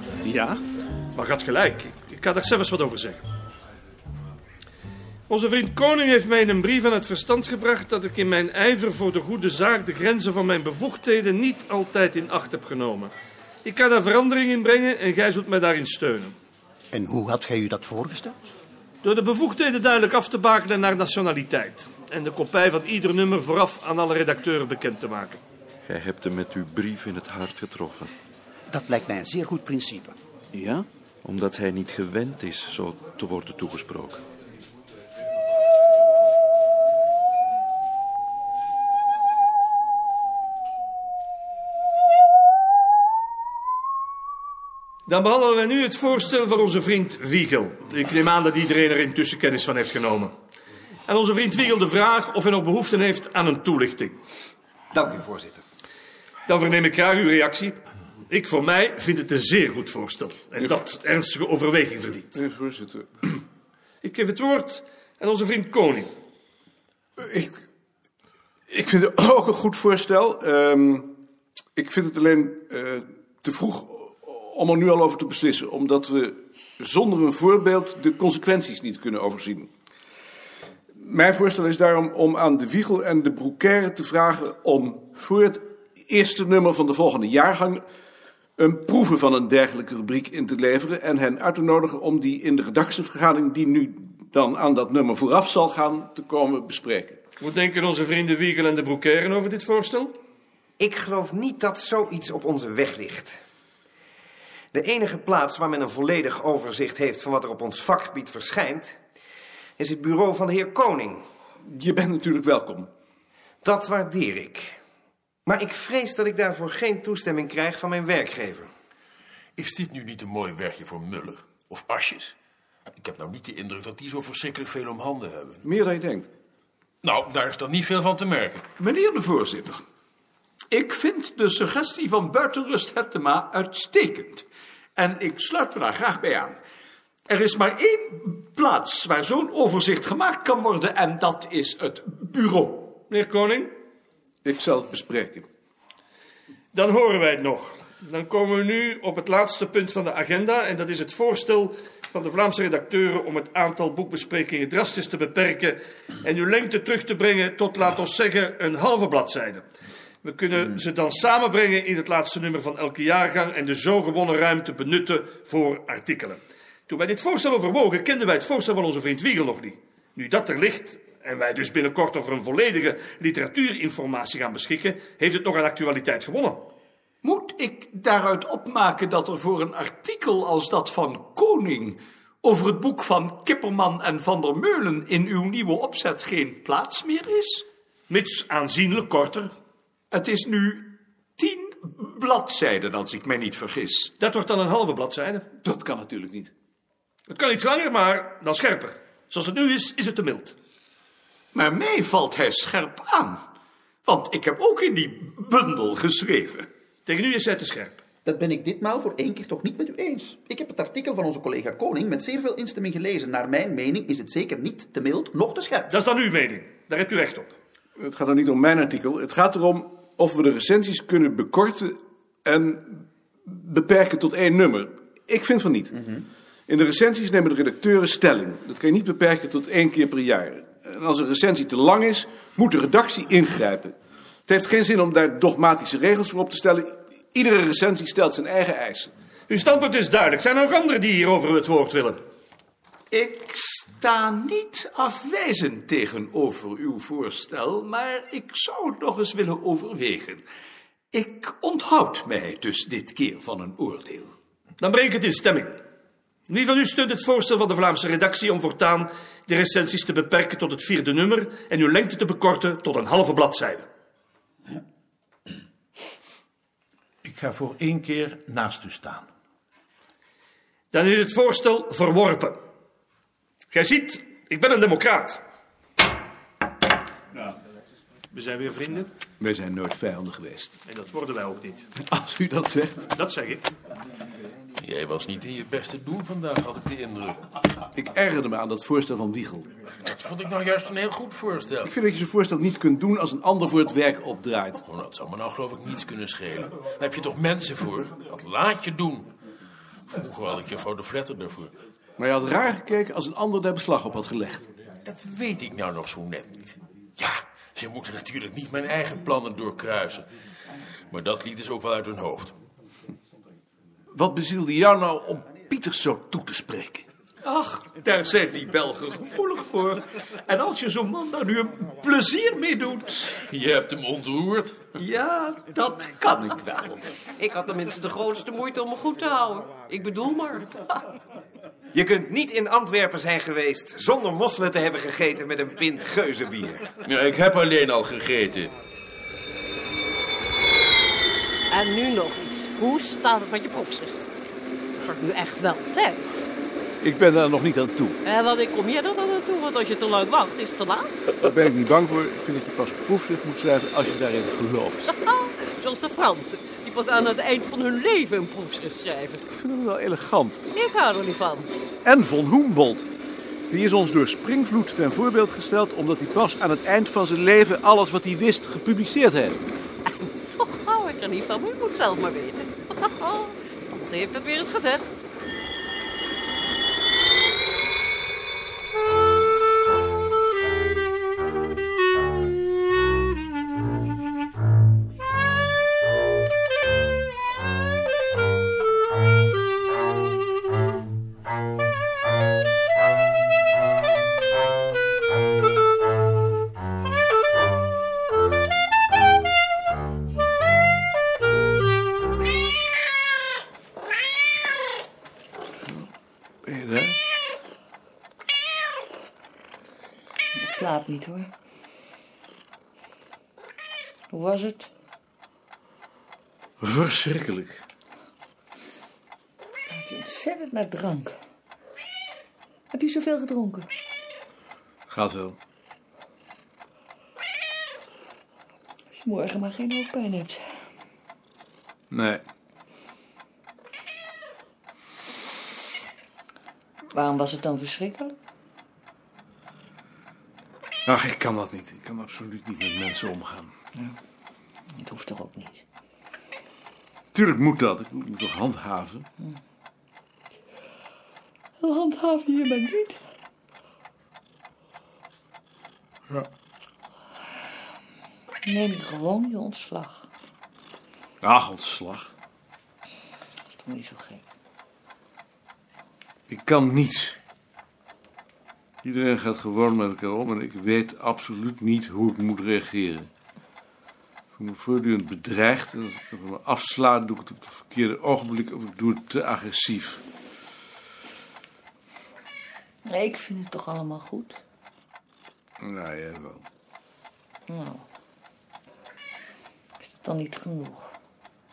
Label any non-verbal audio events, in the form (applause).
Ja? Maar gaat gelijk, ik, ik ga daar zelfs wat over zeggen. Onze vriend Koning heeft mij in een brief aan het verstand gebracht dat ik in mijn ijver voor de goede zaak de grenzen van mijn bevoegdheden niet altijd in acht heb genomen. Ik kan daar verandering in brengen en gij zult mij daarin steunen. En hoe had gij u dat voorgesteld? Door de bevoegdheden duidelijk af te bakenen naar nationaliteit. En de kopij van ieder nummer vooraf aan alle redacteuren bekend te maken. Gij hebt hem met uw brief in het hart getroffen. Dat lijkt mij een zeer goed principe. Ja? Omdat hij niet gewend is zo te worden toegesproken. Dan behandelen we nu het voorstel van onze vriend Wiegel. Ik neem aan dat iedereen er intussen kennis van heeft genomen. En onze vriend Wiegel de vraag of hij nog behoefte heeft aan een toelichting. Dank u, voorzitter. Dan verneem ik graag uw reactie. Ik voor mij vind het een zeer goed voorstel. En dat ernstige overweging verdient. Meneer voorzitter. Ik geef het woord aan onze vriend Koning. Ik, ik vind het (coughs) ook een goed voorstel. Ehm, ik vind het alleen eh, te vroeg om er nu al over te beslissen. Omdat we zonder een voorbeeld de consequenties niet kunnen overzien. Mijn voorstel is daarom om aan de Wiegel en de Broekaire te vragen om voor het eerste nummer van de volgende jaargang een proeven van een dergelijke rubriek in te leveren en hen uit te nodigen om die in de redactievergadering die nu dan aan dat nummer vooraf zal gaan te komen bespreken. Hoe denken onze vrienden Wiegel en de Broekeren over dit voorstel? Ik geloof niet dat zoiets op onze weg ligt. De enige plaats waar men een volledig overzicht heeft van wat er op ons vakgebied verschijnt, is het bureau van de heer Koning. Je bent natuurlijk welkom. Dat waardeer ik. Maar ik vrees dat ik daarvoor geen toestemming krijg van mijn werkgever. Is dit nu niet een mooi werkje voor Muller? Of Asjes? Ik heb nou niet de indruk dat die zo verschrikkelijk veel om handen hebben. Meer dan je denkt. Nou, daar is dan niet veel van te merken. Meneer de voorzitter, ik vind de suggestie van buitenrust Hettema uitstekend. En ik sluit me daar graag bij aan. Er is maar één plaats waar zo'n overzicht gemaakt kan worden en dat is het bureau. Meneer Koning, Ik zal het bespreken. dan horen wij het nog. Dan komen we nu op het laatste punt van de agenda. En dat is het voorstel van de Vlaamse redacteuren om het aantal boekbesprekingen drastisch te beperken. En uw lengte terug te brengen tot, laat ons zeggen, een halve bladzijde. We kunnen ze dan samenbrengen in het laatste nummer van elke jaargang. En de zo gewonnen ruimte benutten voor artikelen. Toen wij dit voorstel overwogen, kenden wij het voorstel van onze vriend Wiegel nog niet. Nu dat er ligt en wij dus binnenkort over een volledige literatuurinformatie gaan beschikken, heeft het nog aan actualiteit gewonnen. Moet ik daaruit opmaken dat er voor een artikel als dat van Koning over het boek van Kipperman en Van der Meulen in uw nieuwe opzet geen plaats meer is? mits aanzienlijk korter. Het is nu tien bladzijden, als ik mij niet vergis. Dat wordt dan een halve bladzijde. Dat kan natuurlijk niet. Het kan iets langer, maar dan scherper. Zoals het nu is, is het te mild. Maar mij valt hij scherp aan. Want ik heb ook in die bundel geschreven. Tegen u is hij te scherp. Dat ben ik ditmaal voor één keer toch niet met u eens. Ik heb het artikel van onze collega Koning met zeer veel instemming gelezen. Naar mijn mening is het zeker niet te mild, noch te scherp. Dat is dan uw mening. Daar hebt u recht op. Het gaat er niet om mijn artikel. Het gaat erom of we de recensies kunnen bekorten en beperken tot één nummer. Ik vind van niet. In de recensies nemen de redacteuren stelling. Dat kan je niet beperken tot één keer per jaar. En als een recensie te lang is, moet de redactie ingrijpen. Het heeft geen zin om daar dogmatische regels voor op te stellen. Iedere recensie stelt zijn eigen eisen. Uw standpunt is duidelijk. Zijn er nog anderen die hierover het woord willen? Ik sta niet afwijzend tegenover uw voorstel, maar ik zou het nog eens willen overwegen. Ik onthoud mij dus dit keer van een oordeel. Dan breng ik het in stemming. Wie van u steunt het voorstel van de Vlaamse redactie om voortaan de recensies te beperken tot het vierde nummer en uw lengte te bekorten tot een halve bladzijde? Ik ga voor één keer naast u staan. Dan is het voorstel verworpen. Gij ziet, ik ben een democraat. Nou, we zijn weer vrienden. Wij zijn nooit vijanden geweest. En dat worden wij ook niet. Als u dat zegt. Dat zeg ik. Jij was niet in je beste doen vandaag, had ik de indruk. Ik ergerde me aan dat voorstel van Wiegel. Dat vond ik nou juist een heel goed voorstel. Ik vind dat je zo'n voorstel niet kunt doen als een ander voor het werk opdraait. Oh, dat zou me nou geloof ik niets kunnen schelen. Daar heb je toch mensen voor? Dat laat je doen. Vroeger had ik juffrouw de Vletter daarvoor. Maar je had raar gekeken als een ander daar beslag op had gelegd. Dat weet ik nou nog zo net niet. Ja, ze moeten natuurlijk niet mijn eigen plannen doorkruisen. Maar dat liet is ook wel uit hun hoofd. Wat bezielde jou nou om Pieters zo toe te spreken? Ach, daar zijn die Belgen gevoelig voor. En als je zo'n man daar nu een plezier mee doet... Je hebt hem ontroerd. Ja, dat kan ik wel. Ik had tenminste de grootste moeite om me goed te houden. Ik bedoel maar. Je kunt niet in Antwerpen zijn geweest zonder mosselen te hebben gegeten met een pint geuzenbier. Ja, ik heb alleen al gegeten. En nu nog iets. Hoe staat het met je proefschrift? Het wordt nu echt wel tijd. Ik ben daar nog niet aan toe. En want ik kom hier dan naartoe, want als je te lang wacht, is het te laat. Daar ben ik niet bang voor. Ik vind dat je pas proefschrift moet schrijven als je daarin gelooft. Ik Zoals de Fransen, die pas aan het eind van hun leven een proefschrift schrijven. vind hem wel elegant. Ik hou er niet van. En von Humboldt. Die is ons door Springvloed ten voorbeeld gesteld omdat hij pas aan het eind van zijn leven alles wat hij wist gepubliceerd heeft. En (laughs) toch hou ik er niet van, maar je moet het zelf maar weten. (laughs) Tante heeft het weer eens gezegd. Ben je daar? Ik slaap niet hoor. Hoe was het? Verschrikkelijk. Ik je ontzettend naar drank. Heb je zoveel gedronken? Gaat wel. Als je morgen maar geen hoofdpijn hebt. Nee. Waarom was het dan verschrikkelijk? Ach, ik kan dat niet. Ik kan absoluut niet met mensen omgaan. Het hoeft toch ook niet. Tuurlijk moet dat. Ik moet me toch handhaven. We handhaven hier maar niet. Ja. Neem gewoon je ontslag. Ach, ontslag. Dat is toch niet zo gek. Ik kan niets. Iedereen gaat gewoon met elkaar om en ik weet absoluut niet hoe ik moet reageren. Ik voel me voortdurend bedreigd en als ik me afslaat, doe ik het op het verkeerde ogenblik of ik doe het te agressief. Nee, ik vind het toch allemaal goed. Nou, jij wel. Nou. Is dat dan niet genoeg?